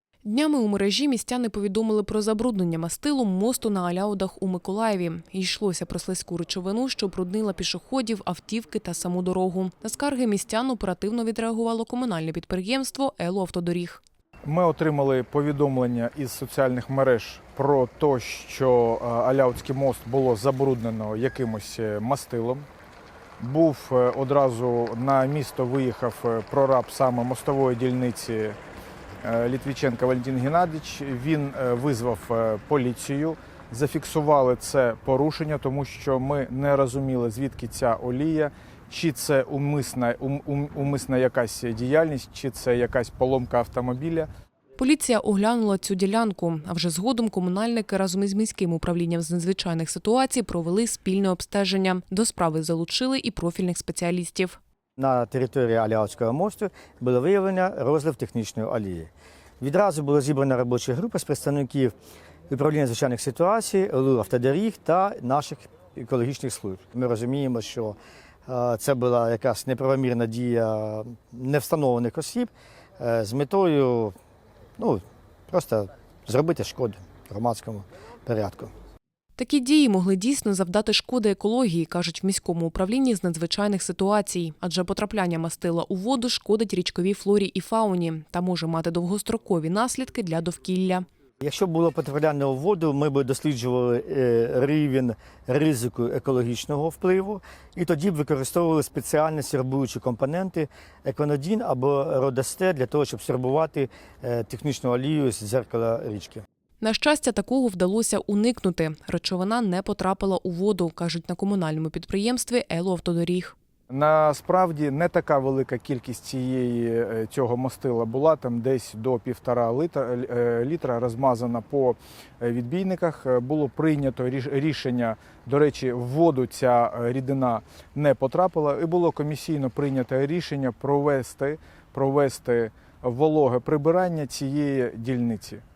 Днями у мережі містяни повідомили про забруднення мастилом мосту на Аляудах у Миколаєві. Йшлося про слизьку речовину, що бруднила пішоходів, автівки та саму дорогу. На скарги містян оперативно відреагувало комунальне підприємство «Елоавтодоріг». Ми отримали повідомлення із соціальних мереж про те, що е, Аляутський мост було забруднено якимось е, мастилом. Був е, одразу на місто виїхав прораб саме мостової дільниці Літвіченка Валентин Геннадійович. Він е, визвав е, поліцію. Зафіксували це порушення, тому що ми не розуміли, звідки ця олія, чи це умисна, ум, ум- умисна якась діяльність, чи це якась поломка автомобіля. Поліція оглянула цю ділянку, а вже згодом комунальники разом із міським управлінням з надзвичайних ситуацій провели спільне обстеження. До справи залучили і профільних спеціалістів. На території Аляутського мосту було виявлено розлив технічної олії. Відразу була зібрана робоча група з представників управління звичайних ситуацій, ОЛУ автодоріг та наших екологічних служб. Ми розуміємо, що е, це була якась неправомірна дія невстановлених осіб е, з метою ну, просто зробити шкоду громадському порядку. Такі дії могли дійсно завдати шкоди екології, кажуть в міському управлінні з надзвичайних ситуацій, адже потрапляння мастила у воду шкодить річковій флорі і фауні та може мати довгострокові наслідки для довкілля. Якщо було потрапляння у воду, ми б досліджували е, рівень ризику екологічного впливу, і тоді б використовували спеціальні сорбуючі компоненти еконодін або родасте для того, щоб сорбувати е, технічну олію з дзеркала річки. На щастя, такого вдалося уникнути. Речовина не потрапила у воду, кажуть на комунальному підприємстві «Елоавтодоріг». Насправді не така велика кількість цієї е, цього мастила була там десь до півтора літра, е, літра розмазана по е, відбійниках. Було прийнято ріш- рішення. До речі, в воду ця рідина не потрапила, і було комісійно прийнято рішення провести, провести вологе прибирання цієї дільниці.